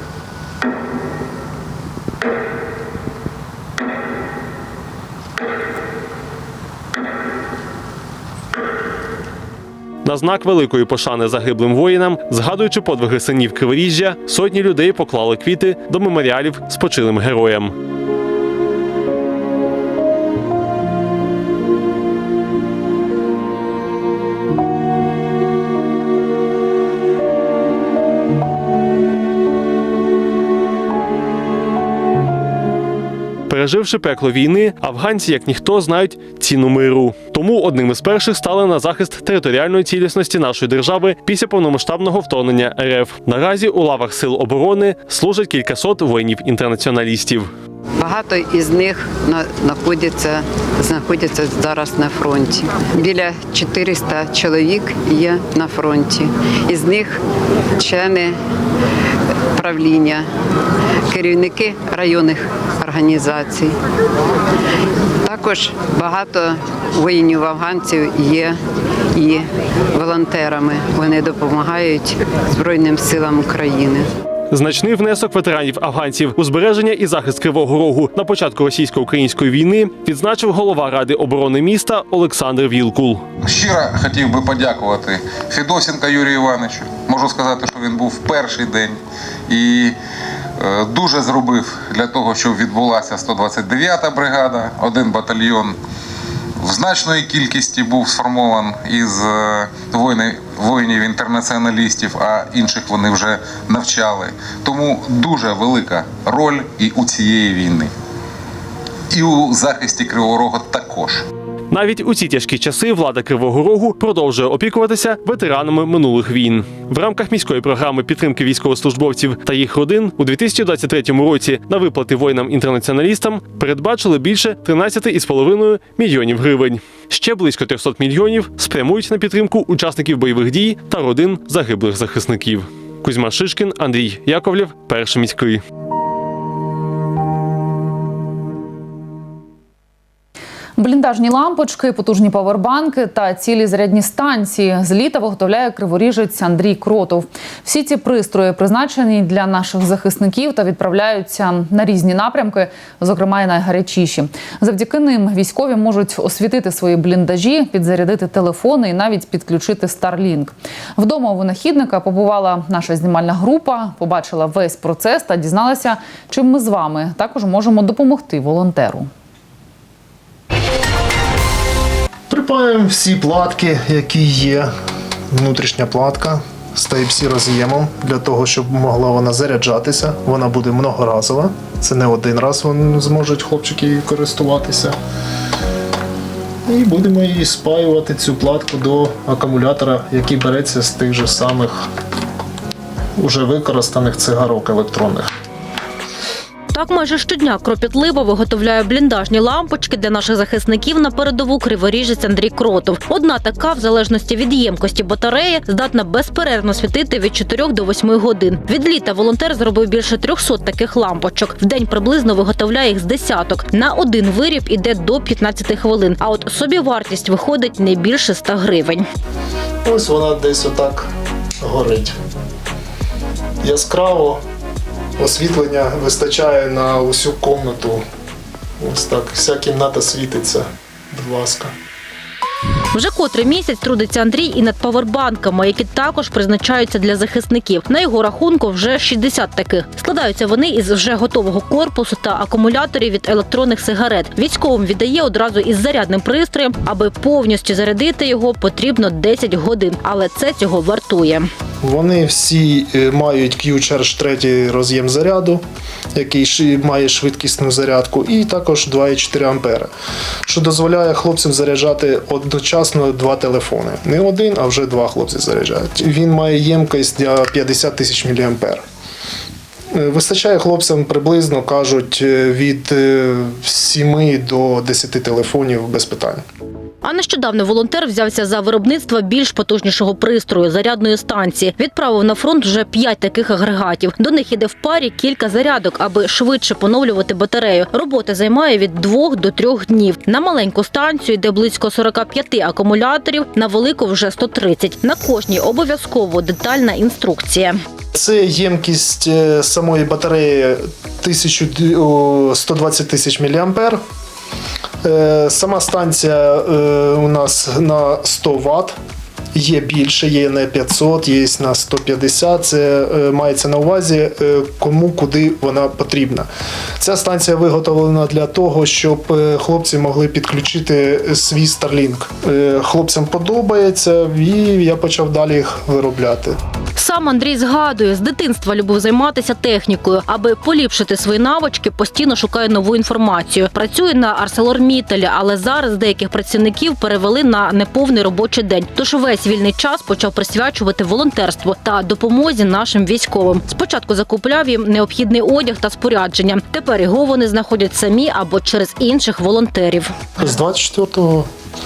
Знак великої пошани загиблим воїнам, згадуючи подвиги синів Криворіжжя, сотні людей поклали квіти до меморіалів спочилим героям. Переживши пекло війни, афганці, як ніхто, знають ціну миру. Тому одним із перших стали на захист територіальної цілісності нашої держави після повномасштабного вторгнення РФ. Наразі у лавах сил оборони служать кількасот воїнів-інтернаціоналістів. Багато із них знаходяться, знаходяться зараз на фронті. Біля 400 чоловік є на фронті. Із них члени правління, керівники районних організацій. Також багато воїнів-афганців є і волонтерами. Вони допомагають Збройним силам України. Значний внесок ветеранів афганців у збереження і захист Кривого Рогу на початку російсько-української війни відзначив голова ради оборони міста Олександр Вілкул. Щиро хотів би подякувати Федосенка Юрію Івановичу. Можу сказати, що він був в перший день і е, дуже зробив для того, щоб відбулася 129-та бригада, один батальйон. В значної кількості був сформований із е, воїнів-інтернаціоналістів, а інших вони вже навчали. Тому дуже велика роль і у цієї війни. І у захисті Кривого Рога також. Навіть у ці тяжкі часи влада Кривого Рогу продовжує опікуватися ветеранами минулих війн. В рамках міської програми підтримки військовослужбовців та їх родин у 2023 році на виплати воїнам-інтернаціоналістам передбачили більше 13,5 мільйонів гривень. Ще близько 300 мільйонів спрямують на підтримку учасників бойових дій та родин загиблих захисників. Кузьма Шишкін, Андрій Яковлєв, перший міський. Бліндажні лампочки, потужні павербанки та цілі зарядні станції з літа виготовляє криворіжець Андрій Кротов. Всі ці пристрої призначені для наших захисників та відправляються на різні напрямки, зокрема і найгарячіші. Завдяки ним військові можуть освітити свої бліндажі, підзарядити телефони і навіть підключити Starlink. Вдома у винахідника побувала наша знімальна група, побачила весь процес та дізналася, чим ми з вами також можемо допомогти волонтеру. Припаємо всі платки, які є. Внутрішня платка з Type-C роз'ємом для того, щоб могла вона заряджатися. Вона буде многоразова. Це не один раз вони зможуть хлопчики користуватися. І будемо її спаювати цю платку до акумулятора, який береться з тих же самих уже використаних цигарок електронних. Так майже щодня кропітливо виготовляє бліндажні лампочки для наших захисників на передову криворіжець Андрій Кротов. Одна така, в залежності від ємкості батареї, здатна безперервно світити від 4 до 8 годин. Від літа волонтер зробив більше 300 таких лампочок. В день приблизно виготовляє їх з десяток. На один виріб іде до 15 хвилин. А от собівартість виходить не більше 100 гривень. Ось вона десь отак горить. Яскраво освітлення вистачає на усю комнату. Ось так, вся кімната світиться. Будь ласка. Вже котрий місяць трудиться Андрій і над павербанками, які також призначаються для захисників. На його рахунку вже 60 таких. Складаються вони із вже готового корпусу та акумуляторів від електронних сигарет. Військовим віддає одразу із зарядним пристроєм. Аби повністю зарядити його, потрібно 10 годин, але це цього вартує. Вони всі е, мають Q-Charge 3 роз'єм заряду, який має швидкісну зарядку, і також 2,4 ампера, що дозволяє хлопцям заряджати одночасно два телефони. Не один, а вже два хлопці заряджають. Він має ємкість для 50 тисяч мА. Е, Вистачає хлопцям приблизно кажуть е, від е, 7 до 10 телефонів без питань. А нещодавно волонтер взявся за виробництво більш потужнішого пристрою зарядної станції. Відправив на фронт вже п'ять таких агрегатів. До них іде в парі кілька зарядок, аби швидше поновлювати батарею. Робота займає від двох до трьох днів. На маленьку станцію йде близько 45 акумуляторів, на велику вже 130. На кожній обов'язково детальна інструкція. Це ємкість е, самої батареї 1000, 120 тисяч мА. Е, Сама станція е, у нас на 100 Вт. Є більше, є на 500, є на 150. Це е, мається на увазі, е, кому куди вона потрібна. Ця станція виготовлена для того, щоб е, хлопці могли підключити свій Starlink. Хлопцям подобається, і я почав далі їх виробляти. Сам Андрій згадує, з дитинства любив займатися технікою. Аби поліпшити свої навички, постійно шукає нову інформацію. Працює на ArcelorMittal, але зараз деяких працівників перевели на неповний робочий день. Тож весь вільний час почав присвячувати волонтерству та допомозі нашим військовим. Спочатку закупляв їм необхідний одяг та спорядження. Тепер його вони знаходять самі або через інших волонтерів. З 24-го